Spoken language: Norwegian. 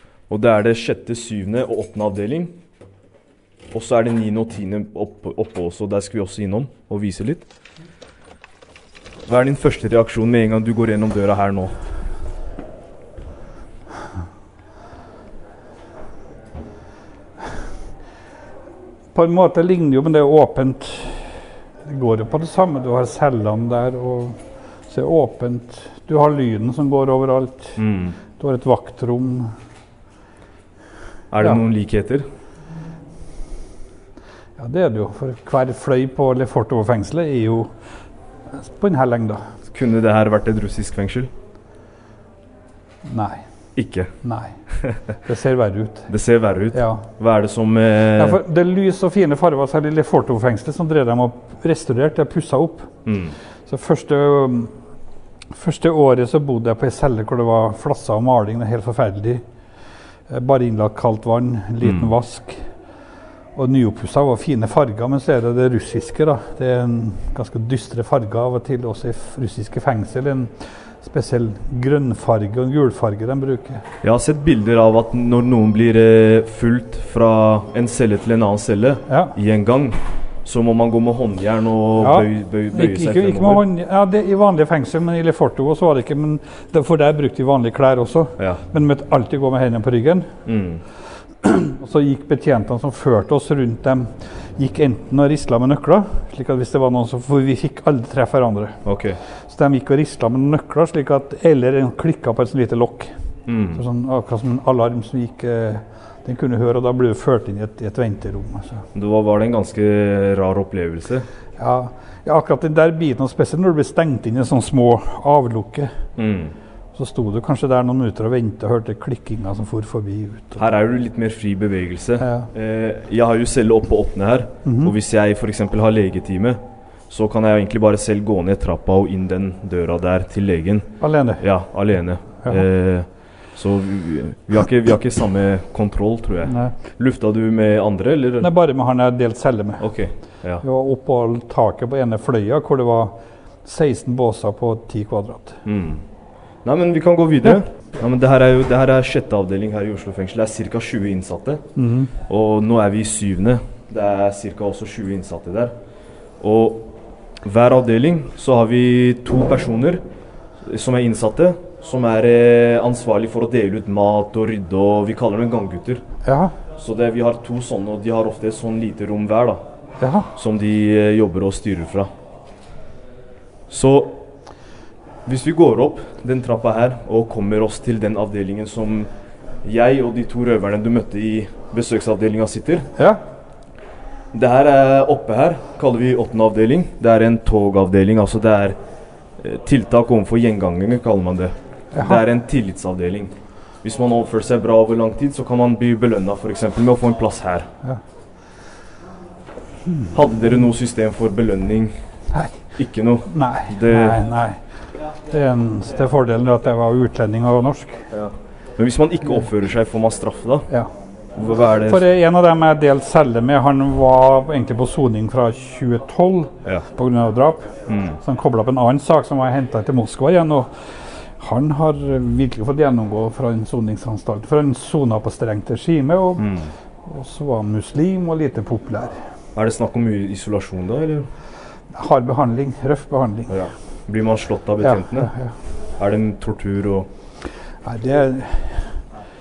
Og det er det sjette, syvende og åttende avdeling. Og så er det niende og tiende oppe, oppe også. Der skal vi også innom og vise litt. Hva er din første reaksjon med en gang du går gjennom døra her nå? På en måte ligner det jo, men det er åpent. Det går jo på det samme. Du har cellene der, og så er det åpent. Du har lyden som går overalt. Du har et vaktrom. Er det Ja. noen likheter? Ja, det er det jo. For hver fløy på Lefortovo-fengselet er jo på denne lengda. Kunne det her vært et russisk fengsel? Nei. Ikke. Nei. Det ser verre ut. Det ser verre ut. Ja. Hva er det som eh, ja for det er lys og fine farger, særlig i Lefortov-fengselet, som drev dem og restaurerte og pussa opp. mm. Så første, um, første året så bodde jeg på ei celle hvor det var flasser og maling. Det er helt forferdelig. Eh, Bare innlagt kaldt vann, liten Mm. vask. Og nyopppussa var fine farger, men så er det det russiske. da. Det er en ganske dystre farger av og til, også i f- russiske fengsel. En spesiell grønnfarge og en gulfarge de bruker. Jeg har sett bilder av at når noen blir eh, fulgt fra en celle til en annen celle Ja. i en gang, så må man gå med håndjern og Ja. bøy, bøy, bøye Ikke, seg ikke, ikke med fremover. hånd, ja, det, I vanlige fengsel, men i Leforto også var det ikke. Men det, for der brukte de vanlige klær også. Ja. Mm. Men måtte alltid gå med hendene på ryggen. Og så gikk betjentene som førte oss rundt dem, gikk enten og risla med nøkler. slik at hvis det var noen som, For vi fikk aldri treffe hverandre. Ok. Så de gikk og risla med nøkler, Mm. slik at, eller en klikka på et sånt lite lokk. Så sånn, akkurat som en alarm som gikk eh, Den kunne høre, og da ble vi ført inn i et, i et venterom. Altså. Det var, var det en ganske rar opplevelse. Ja, ja, akkurat den der biten, og spesielt når du ble stengt inn i sånne små avlukke, så sto du kanskje der noen minutter og ventet og hørte klikkinga som for forbi ut. Her er det litt mer fri bevegelse. Ja. Mhm. Eh, jeg har jo celle oppe og åpne her. Og hvis jeg f.eks. har legetime, så kan jeg jo egentlig bare selv gå ned trappa og inn den døra der til legen. Alene. Ja, alene. Ja. Eh, så vi, vi, har ikke, vi har ikke samme kontroll, tror jeg. Nei. Lufta du med andre, eller? Nei, bare med han jeg delte celle med. Ok. Ja. Vi var oppå taket på ene fløya, hvor det var 16 båser på 10 kvadrat. Nei, men vi kan gå videre. Ja, men det her er jo det her er sjette avdeling her i Oslo fengsel. Det er ca. 20 innsatte. Mhm. Og nå er vi i syvende. Det er ca. også 20 innsatte der. Og hver avdeling så har vi to personer som er innsatte, som er eh, ansvarlig for å dele ut mat og rydde og Vi kaller dem ganggutter. Ja, Så det, vi har to sånne, og de har ofte et sånn lite rom hver, da ja. som de eh, jobber og styrer fra. Så hvis vi går opp den trappa her og kommer oss til den avdelingen som jeg og de to røverne du møtte i besøksavdelinga sitter ja. Det her er oppe her, kaller vi åttende avdeling. Det er en togavdeling, altså det er eh, tiltak overfor gjengangere, kaller man det. Det er en tillitsavdeling. Hvis man oppfører seg bra over lang tid, så kan man bli belønna f.eks. med å få en plass her. Hadde dere noe system for belønning? Nei. Ikke noe. Nei, Det- nei, nei. Det eneste fordelen er at jeg var utlending og norsk. Men hvis man ikke oppfører seg, får man straff da? Ja. Hva hva er For det? en av dem jeg delte celle med, han var egentlig på soning fra 2012 Ja. pga. drap. Så han kobla opp en annen sak som var henta til Moskva igjen. og han har virkelig fått gjennomgå fra en soningsanstalt. For han sona på strengt regime, og, og så var han muslim og lite populær. Er det snakk om mye isolasjon da, eller? Hard behandling. Røff behandling. Blir man slått av betjentene? Er det en tortur og Nei, det,